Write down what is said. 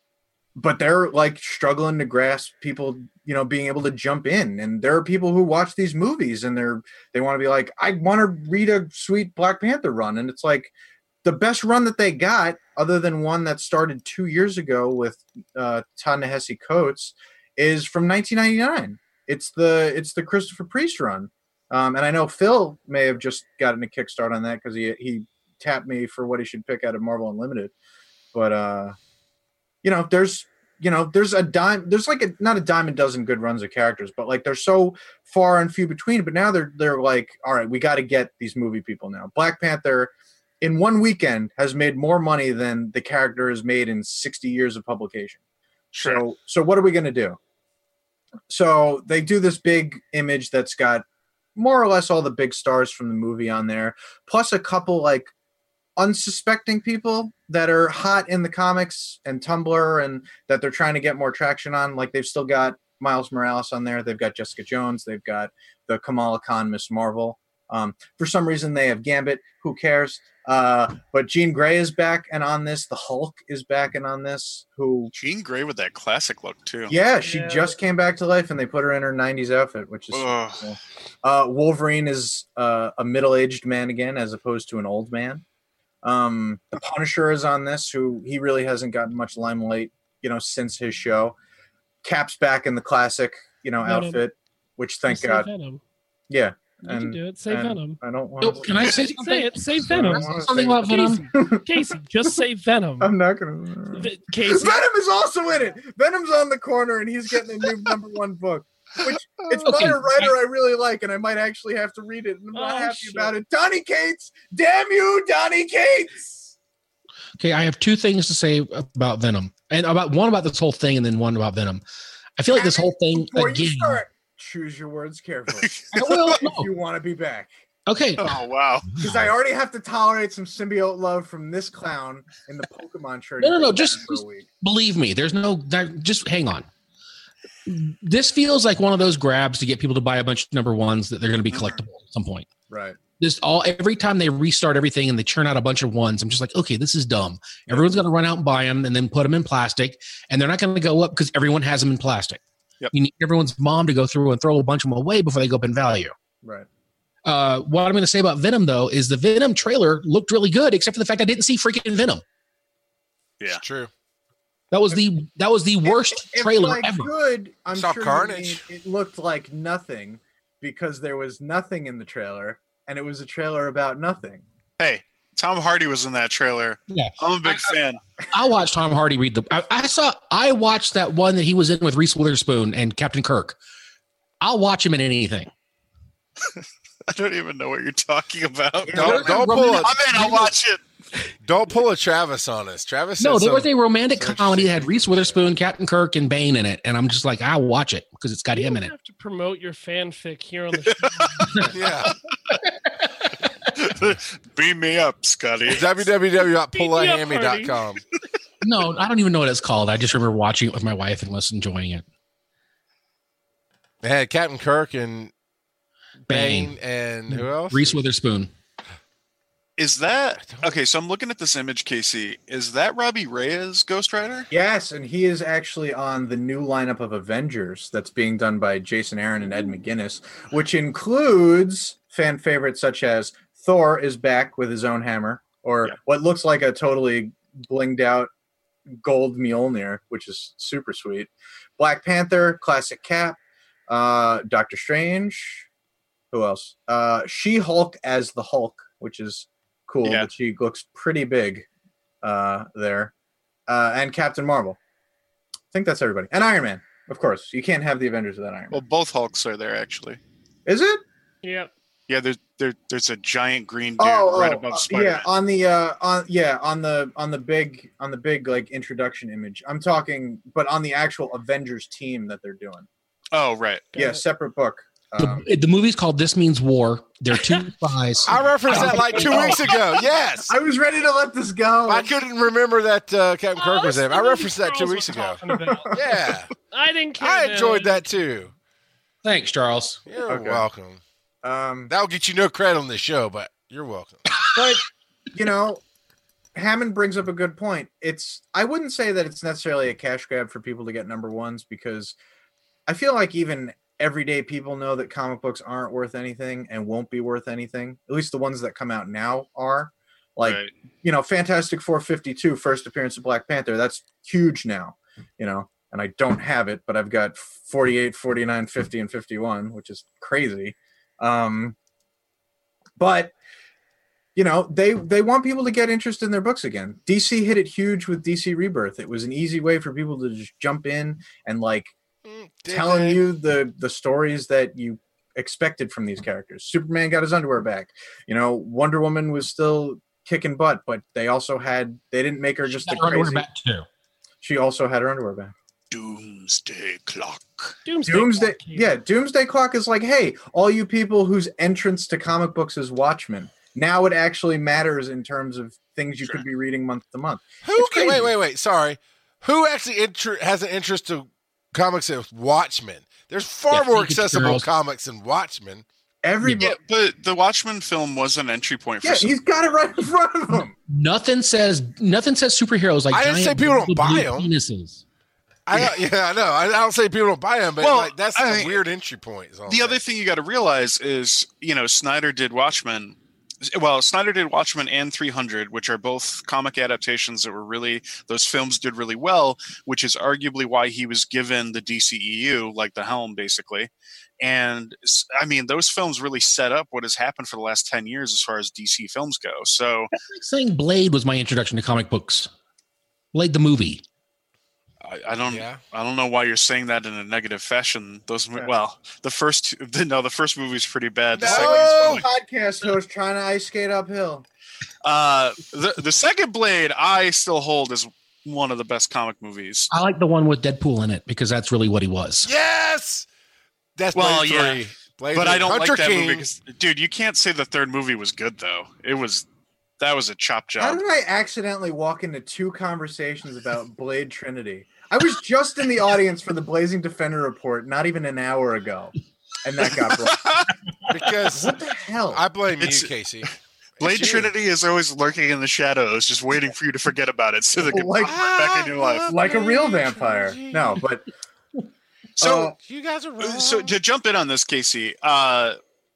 but they're like struggling to grasp people, you know, being able to jump in. And there are people who watch these movies and they're they want to be like, I want to read a sweet Black Panther run, and it's like the best run that they got, other than one that started two years ago with uh, Ta-Nehisi Coates, is from 1999. It's the it's the Christopher Priest run. Um, and I know Phil may have just gotten a kickstart on that because he he tapped me for what he should pick out of Marvel Unlimited. But uh, you know, there's you know, there's a dime, there's like a not a dime a dozen good runs of characters, but like they're so far and few between. But now they're they're like, all right, we got to get these movie people now. Black Panther, in one weekend, has made more money than the character has made in 60 years of publication. So so what are we gonna do? So they do this big image that's got more or less all the big stars from the movie on there, plus a couple like unsuspecting people that are hot in the comics and Tumblr and that they're trying to get more traction on. Like they've still got Miles Morales on there, they've got Jessica Jones, they've got the Kamala Khan Miss Marvel. Um, for some reason, they have Gambit. Who cares? Uh, but Jean Grey is back and on this. The Hulk is back and on this. Who Jean Grey with that classic look too. yeah, she Yeah. just came back to life, and they put her in her '90s outfit, which is super cool. Uh, Wolverine is uh, a middle-aged man again, as opposed to an old man. Um, the Punisher is on this, who he really hasn't gotten much limelight, you know, since his show. Cap's back in the classic, you know, outfit, which thank God, Venom. yeah. You can do it. Say Venom. I don't want. Oh, can I say Say it. Say I Venom. Something say- about Venom. Casey, just say Venom. I'm not gonna. V- Casey, Venom is also in it. Venom's on the corner, and he's getting a new number one book. Which oh, it's by a writer I really like, and I might actually have to read it. And I'm not Oh, happy shit. about it. Donny Cates, damn you, Donny Cates. Okay, I have two things to say about Venom, and about one about this whole thing, and then one about Venom. I feel like this whole thing Before you again. Start, choose your words carefully. I will. if you want to be back, Okay, Oh wow. because I already have to tolerate some symbiote love from this clown in the Pokemon shirt. No, no, no, he's just- wearing for a week. believe me, there's no. That, just hang on. This feels like one of those grabs to get people to buy a bunch of number ones that they're going to be mm-hmm. collectible at some point. right. Just all every time they restart everything and they churn out a bunch of ones, I'm just like, okay, this is dumb. Everyone's going to run out and buy them and then put them in plastic, and they're not going to go up because everyone has them in plastic. Yep. You need everyone's mom to go through and throw a bunch of them away before they go up in value. Right. Uh, what I'm going to say about Venom though is the Venom trailer looked really good, except for the fact I didn't see freaking Venom. Yeah. It's true. That was the that was the worst If, trailer like, ever. Good. I'm Saw sure Carnage. mean It looked like nothing because there was nothing in the trailer, and it was a trailer about nothing. Hey, Tom Hardy was in that trailer. Yeah. I'm a big fan. I watched Tom Hardy read the. I, I saw. I watched that one that he was in with Reese Witherspoon and Captain Kirk. I'll watch him in anything. I don't even know what you're talking about. Don't, don't Roman- pull a I'm in. I'll watch it. don't pull a Travis on us. Travis. No, said there was a romantic some comedy that had Reese Witherspoon, Captain Kirk, and Bane in it, and I'm just like, I'll watch it because it's got you him don't in it. have to promote your fanfic here on the show. yeah. Beam me up, Scotty. www.pullahammy.com. No, I don't even know what it's called. I just remember watching it with my wife and was enjoying it. They had Captain Kirk and Bane, Bane. and who mm-hmm. else? Reese Witherspoon. Is that okay? So I'm looking at this image, Casey. Is that Robbie Reyes Ghost Rider? Yes, and he is actually on the new lineup of Avengers that's being done by Jason Aaron and Ed McGuinness, which includes fan favorites such as Thor is back with his own hammer, or Yeah. what looks like a totally blinged out gold Mjolnir, which is super sweet. Black Panther, classic Cap, uh, Doctor Strange. Who else? Uh, she Hulk as the Hulk, which is cool. Yeah. But she looks pretty big uh, there, uh, and Captain Marvel. I think that's everybody, and Iron Man, of course. You can't have the Avengers without Iron Man. Well, both Hulks are there actually. Is it? Yep. Yeah, there's there, there's a giant green dude Oh, right oh, above uh, Spider. yeah, on the uh, on yeah, on the on the big on the big like introduction image. I'm talking, but on the actual Avengers team that they're doing. Oh, right. Yeah, separate book. Um, The, the movie's called This Means War. They're two spies. I referenced that like two weeks ago. Yes. I was ready to let this go. I couldn't remember that uh, Captain Kirk was there. I Oh, referenced that two weeks ago. Yeah. I didn't care. I enjoyed then. that too. Thanks, Charles. You're Okay. welcome. Um, That'll get you no credit on this show, but you're welcome. but you know, Hammond brings up a good point. It's I wouldn't say that it's necessarily a cash grab for people to get number ones because I feel like even everyday people know that comic books aren't worth anything and won't be worth anything. At least the ones that come out now are. Like right. you know, Fantastic 452, first appearance of Black Panther. That's huge now, you know, and I don't have it, but I've got 48, 49, 50, and 51, which is crazy. Um, but you know, they they want people to get interest in their books again. DC hit it huge with DC Rebirth. It was an easy way for people to just jump in and like telling you the the stories that you expected from these characters. Superman got his underwear back. You know, Wonder Woman was still kicking butt, but they also had they didn't make her just a Got crazy. back too. She also had her underwear back. Doomsday Clock. Doomsday. Doomsday, Clock, yeah, Doomsday Clock is like, hey, all you people whose entrance to comic books is Watchmen. Now it actually matters in terms of things you Sure. could be reading month to month. Who? It's Wait, wait, wait. Sorry. Who actually inter- has an interest to comics of Watchmen? There's far Yeah, more accessible Charles. comics than Watchmen. Everybody, Yeah, but the Watchmen film was an entry point for yeah, some he's got it right in front of him. Nothing says nothing says superheroes like I didn't giant say people don't blue buy 'em. Penises. I don't, yeah, I know. I, I don't say people don't buy them, but Well, like that's I a mean, weird entry point. the I'm other thing you got to realize is you know snyder did watchmen well snyder did watchmen and 300 which are both comic adaptations that were really those films did really well which is arguably why he was given the dceu like the helm basically and I mean those films really set up what has happened for the last 10 years as far as dc films go so That's like saying Blade was my introduction to comic books. Blade the movie. I, I don't Yeah. I don't know why you're saying that in a negative fashion. Those mo- Yeah. well, the first two, no, the first movie's pretty bad. The No! second one's! Podcast host trying to ice skate uphill. Uh, the the second Blade I still hold as one of the best comic movies. I like the one with Deadpool in it because that's really what he was. Yes, that's Well, Blade yeah. three. Blade But. I don't Hunter like that King. movie because, dude, you can't say the third movie was good though. It was that was a chop job. How did I accidentally walk into two conversations about Blade Trinity? I was just in the audience for the Blazing Defender report not even an hour ago, and that got brought. because what the hell? I blame It's- you, Casey. Blade It's you. Trinity is always lurking in the shadows, just waiting for you to forget about it, so they can Like- back in your life. like a real vampire. No, but So uh, you guys are wrong. so to jump in on this casey because